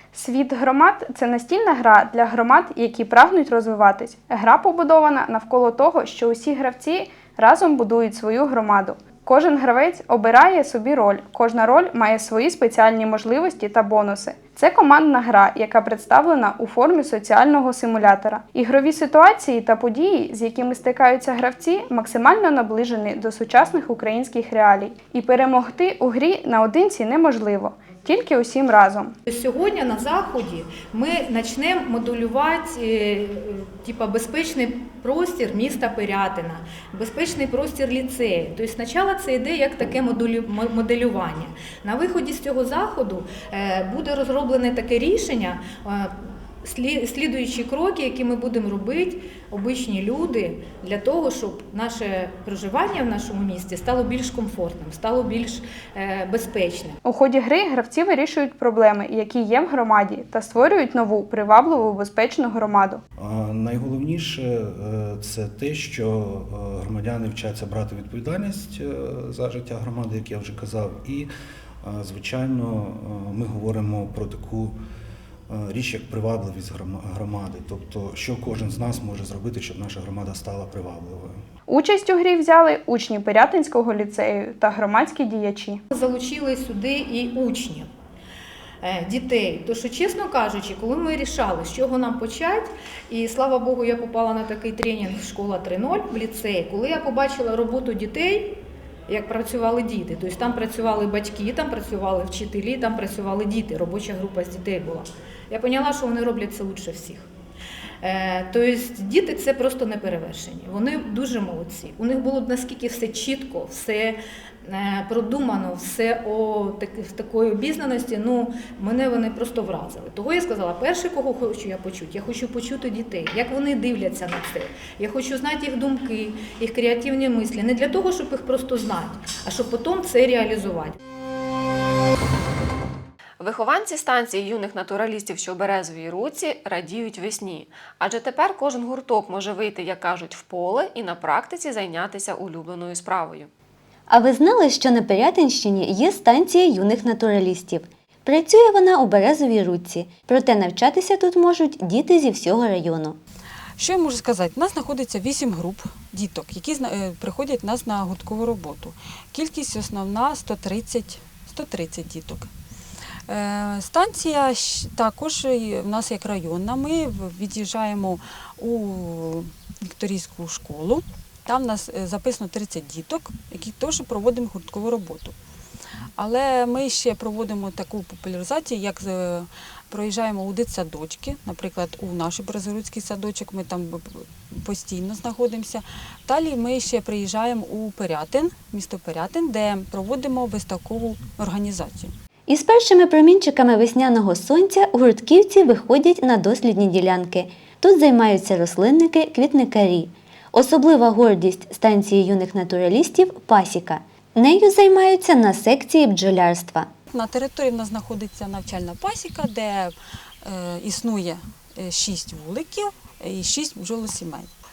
Світ громад це настільна гра для громад, які прагнуть розвиватись. Гра побудована навколо того, що усі гравці разом будують свою громаду. Кожен гравець обирає собі роль. Кожна роль має свої спеціальні можливості та бонуси. Це командна гра, яка представлена у формі соціального симулятора. Ігрові ситуації та події, з якими стикаються гравці, максимально наближені до сучасних українських реалій. І перемогти у грі наодинці неможливо, тільки усім разом. Сьогодні на заході ми почнемо модулювати е, типа, безпечний простір міста Пирятина, безпечний простір ліцею. Тобто спочатку це йде як таке моделювання. На виході з цього заходу е, буде розроблене таке рішення. Слідуючі кроки, які ми будемо робити, обичні люди, для того, щоб наше проживання в нашому місті стало більш комфортним, стало більш е, безпечним. У ході гри гравці вирішують проблеми, які є в громаді, та створюють нову привабливу безпечну громаду. Найголовніше е, це те, що е, громадяни вчаться брати відповідальність за життя громади, як я вже казав, і звичайно ми говоримо про таку річ, як привабливість громади, тобто що кожен з нас може зробити, щоб наша громада стала привабливою. Участь у грі взяли учні Пирятинського ліцею та громадські діячі. Залучили сюди і учнів. е, Дітей, то що, чесно кажучи, коли ми рішали, з чого нам почати, і слава Богу, я попала на такий тренінг школа 3.0 в ліцеї, коли я побачила роботу дітей, як працювали діти. Тобто там працювали батьки, там працювали вчителі, там працювали діти. Робоча група з дітей була. Я поняла, що вони роблять це лучше всіх. Е, Тобто діти це просто не перевершені. Вони дуже молодці. У них було наскільки все чітко, все е, продумано, все о в такої обізнаності. Ну мене вони просто вразили. Того я сказала, перше, кого хочу я почути, я хочу почути дітей, як вони дивляться на це. Я хочу знати їх думки, їх креативні мислі. Не для того, щоб їх просто знати, а щоб потім це реалізувати. Вихованці станції юних натуралістів, що у березовій руці, радіють весні. Адже тепер кожен гурток може вийти, як кажуть, в поле і на практиці зайнятися улюбленою справою. А ви знали, що на Пирятинщині є станція юних натуралістів? Працює вона у Березовій Рудці, проте навчатися тут можуть діти зі всього району. Що я можу сказати? У нас знаходиться 8 груп діток, які е, приходять нас на гурткову роботу. Кількість основна 130, 130 діток. Е, Станція також в нас як районна. Ми від'їжджаємо у Вікторійську школу. Там в нас е, записано 30 діток, які теж проводимо гурткову роботу. Але ми ще проводимо таку популяризацію, як е, проїжджаємо у дитсадочки, наприклад, у наш Березорудський садочок, ми там постійно знаходимося. Далі ми ще приїжджаємо у Пирятин, місто Пирятин, де проводимо виставкову організацію. Із першими промінчиками весняного сонця гуртківці виходять на дослідні ділянки. Тут займаються рослинники, квітникарі. Особлива гордість станції юних натуралістів пасіка. Нею займаються на секції бджолярства. На території в нас знаходиться навчальна пасіка, де е, існує е, шість вуликів і шість бджолосімей.